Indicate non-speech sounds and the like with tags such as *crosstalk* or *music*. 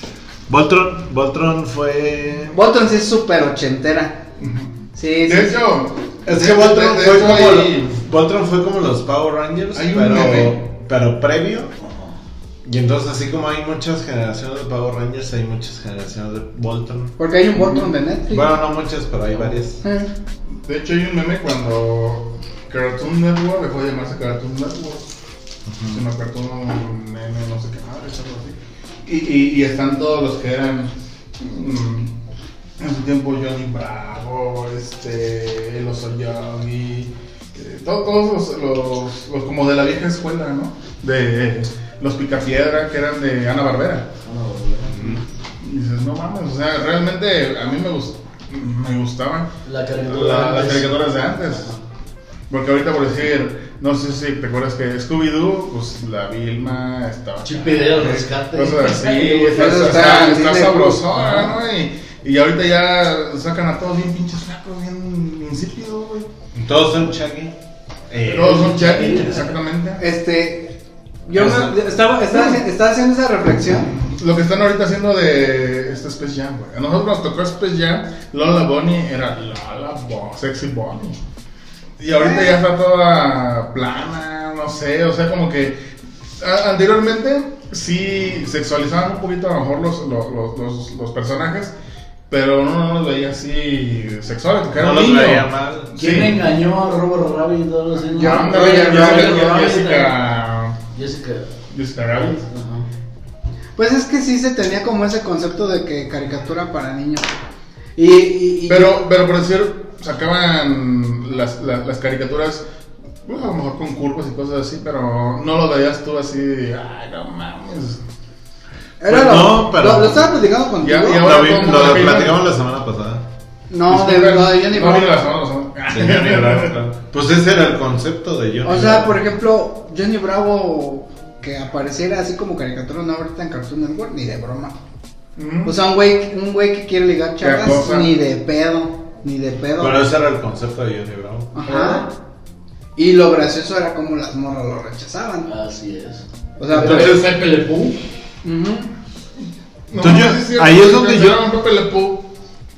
Voltron, Voltron fue. Voltron sí es súper ochentera. Sí, sí. De hecho, Es que Voltron fue como, hay- Voltron fue como los Power Rangers, pero, pero previo. Y entonces, así como hay muchas generaciones de Power Rangers, hay muchas generaciones de Voltron. Porque hay un Voltron de Netflix. Bueno, no muchas, pero hay varias. Eh. De hecho, hay un meme cuando Cartoon Network dejó de llamarse Cartoon Network. Se llama Cartoon Nene, no sé qué madre, algo así. Y, y, y están todos los que eran mm, en su tiempo Johnny Bravo, este, el Oso Yogi, eh, to- todos los, los, los como de la vieja escuela, ¿no? De los Picapiedra que eran de Ana Barbera. Y dices, no mames, o sea, realmente a mí me, gust- me gustaban La caricatura. la- las caricaturas de antes. Porque ahorita por decir, no sé si te acuerdas que Scooby-Doo, pues la Vilma estaba. Chip y Dale, rescate. Cosas así, *laughs* está, está sabrosona, ¿no? Y, y ahorita ya sacan a todos bien pinches flacos, bien insípidos, güey. Todos son Chucky. Eh, Todos son chatty, exactamente. Este. Yo me- estaba, estaba, estaba haciendo esa reflexión. Lo que están ahorita haciendo de este Space Jam, güey. A nosotros nos tocó Space Jam, Lola Bonnie era Lola Bo Sexy Bonnie. Y ahorita ya está toda plana, no sé, o sea, como que a- anteriormente sí sexualizaban un poquito a lo mejor los, los, los, los- los personajes, pero no, no los veía así sexuales, porque era no un los veía mal. ¿Quién Sí. engañó a Robert Rabbit? y todos los Yo, Rabbit, Jessica, Jessica. Jessica Rabbit. Ajá. Pues es que sí se tenía como ese concepto de que caricatura para niños. Y, y- y- Pero, pero por decir, sacaban las, las, las caricaturas, pues, a lo mejor con curvas y cosas así, pero no lo veías tú así, ay, no mames. Era Pues lo, no, pero- lo, lo estaba platicando contigo. Ya- y ahora Lo, vi- lo platicamos la semana pasada. No, de, lo de Johnny no vino la Bravo. *laughs* Bravo. Pues ese era el concepto de Johnny O sea, Bravo. por ejemplo, Johnny Bravo que apareciera así como caricatura no ahorita en Cartoon Network, ni de broma. O sea, un güey, un güey que quiere ligar chavas, ni de pedo, ni de pedo. Pero ese era el concepto de Johnny Bravo. Ajá. Y lo gracioso era como las morras lo rechazaban. Así es. O sea, Entonces- Pepe Le. No, Entonces yo- ahí es donde yo- Pepe Le.